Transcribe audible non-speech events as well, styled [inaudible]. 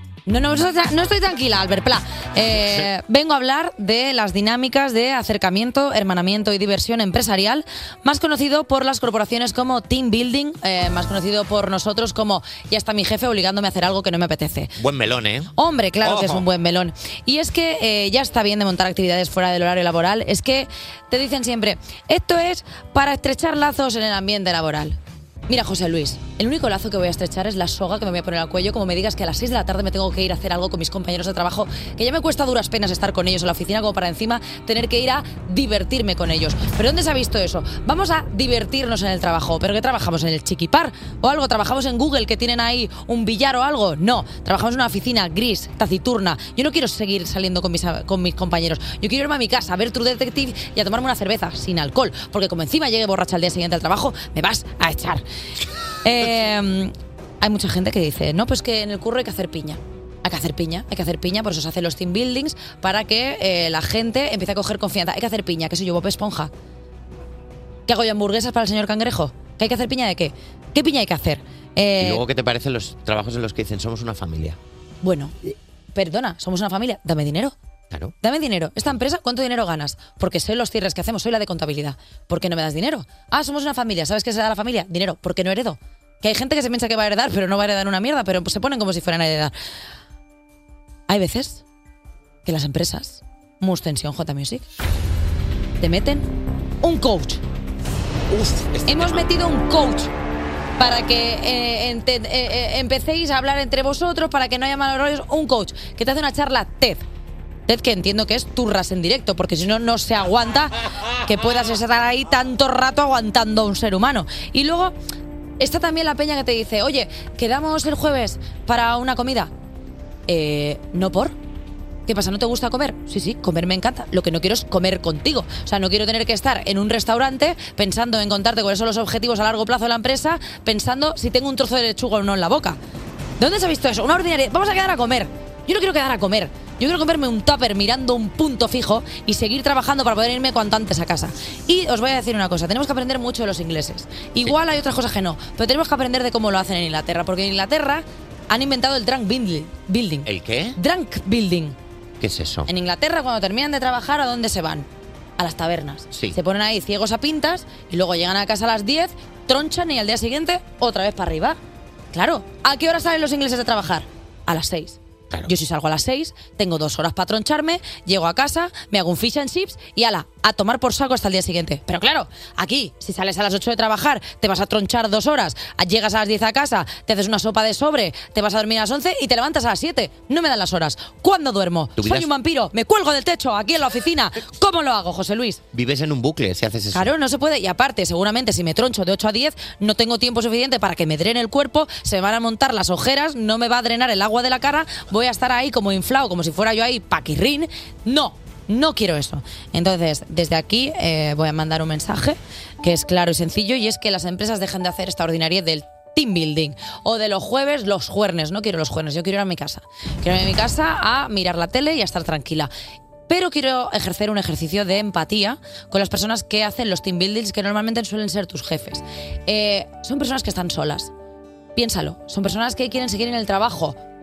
No, no, no estoy- no estoy tranquila, Albert Pla. Eh, vengo a hablar de las dinámicas de acercamiento, hermanamiento y diversión empresarial, más conocido por las corporaciones como team building, eh, más conocido por nosotros como ya está mi jefe obligándome a hacer algo que no me apetece. Buen melón, ¿eh? Hombre, claro que es Ojo. un buen melón. Y es que eh, ya está bien de montar actividades fuera del horario laboral. Es que te dicen siempre, esto es para estrechar lazos en el ambiente laboral. Mira, José Luis, el único lazo que voy a estrechar es la soga que me voy a poner al cuello, como me digas que a las 6 de la tarde me tengo que ir a hacer algo con mis compañeros de trabajo, que ya me cuesta a duras penas estar con ellos en la oficina, como para encima tener que ir a divertirme con ellos. ¿Pero dónde se ha visto eso? Vamos a divertirnos en el trabajo. ¿Pero qué trabajamos? ¿En el chiquipar o algo? ¿Trabajamos en Google que tienen ahí un billar o algo? No, trabajamos en una oficina gris, taciturna. Yo no quiero seguir saliendo con mis, con mis compañeros. Yo quiero irme a mi casa a ver True Detective y a tomarme una cerveza sin alcohol, porque como encima llegue borracha al día siguiente al trabajo, me vas a [laughs] echar. Eh, hay mucha gente que dice, no, pues que en el curro hay que hacer piña. Hay que hacer piña, hay que hacer piña, por eso se hacen los team buildings, para que eh, la gente empiece a coger confianza. Hay que hacer piña, que soy yo, Bob Esponja. ¿Qué hago yo, hamburguesas para el señor cangrejo? ¿Que hay que hacer piña de qué? ¿Qué piña hay que hacer? Eh, Y luego, ¿qué te parecen los trabajos en los que dicen somos una familia? Bueno, perdona, somos una familia, dame dinero. Claro. Dame dinero. Esta empresa, ¿cuánto dinero ganas? Porque sé los cierres que hacemos, soy la de contabilidad. ¿Por qué no me das dinero? Ah, somos una familia. ¿Sabes qué se da a la familia? Dinero. ¿Por qué no heredo? Que hay gente que se piensa que va a heredar, pero no va a heredar una mierda, pero se ponen como si fueran a heredar. Hay veces que las empresas, Mus Tensión J Music, te meten un coach. Hemos metido un coach para que eh, ente- eh, eh, empecéis a hablar entre vosotros, para que no haya malos rollos. Un coach que te hace una charla TED. TED que entiendo que es turras en directo, porque si no, no se aguanta que puedas estar ahí tanto rato aguantando a un ser humano. Y luego está también la peña que te dice, oye, quedamos el jueves para una comida. Eh, no por. ¿Qué pasa? ¿No te gusta comer? Sí, sí, comer me encanta. Lo que no quiero es comer contigo. O sea, no quiero tener que estar en un restaurante pensando en contarte cuáles son los objetivos a largo plazo de la empresa, pensando si tengo un trozo de lechuga o no en la boca. ¿De dónde se ha visto eso? Una ordinaria. Vamos a quedar a comer. Yo no quiero quedar a comer. Yo quiero comerme un tupper mirando un punto fijo y seguir trabajando para poder irme cuanto antes a casa. Y os voy a decir una cosa, tenemos que aprender mucho de los ingleses. Igual hay otras cosas que no, pero tenemos que aprender de cómo lo hacen en Inglaterra, porque en Inglaterra han inventado el drunk building. building. ¿El qué? Drunk building. ¿Qué es eso? En Inglaterra, cuando terminan de trabajar, ¿a dónde se van? a las tabernas. Sí. Se ponen ahí ciegos a pintas y luego llegan a casa a las 10, tronchan y al día siguiente otra vez para arriba. Claro, ¿a qué hora salen los ingleses a trabajar? A las 6. Yo si salgo a las 6, tengo dos horas para troncharme, llego a casa, me hago un fish and chips y ala, a tomar por saco hasta el día siguiente. Pero claro, aquí, si sales a las 8 de trabajar, te vas a tronchar dos horas, llegas a las 10 a casa, te haces una sopa de sobre, te vas a dormir a las 11 y te levantas a las 7. No me dan las horas. ¿Cuándo duermo? Tu vida Soy es- un vampiro, me cuelgo del techo aquí en la oficina. ¿Cómo lo hago, José Luis? Vives en un bucle si haces eso. Claro, no se puede. Y aparte, seguramente si me troncho de 8 a 10, no tengo tiempo suficiente para que me drene el cuerpo, se me van a montar las ojeras, no me va a drenar el agua de la cara, voy a estar ahí como inflado, como si fuera yo ahí paquirrín. No, no quiero eso. Entonces, desde aquí eh, voy a mandar un mensaje que es claro y sencillo y es que las empresas dejen de hacer esta ordinariedad del team building o de los jueves los juernes. No quiero los juernes, yo quiero ir a mi casa. Quiero ir a mi casa a mirar la tele y a estar tranquila. Pero quiero ejercer un ejercicio de empatía con las personas que hacen los team buildings, que normalmente suelen ser tus jefes. Eh, son personas que están solas. Piénsalo. Son personas que quieren seguir en el trabajo.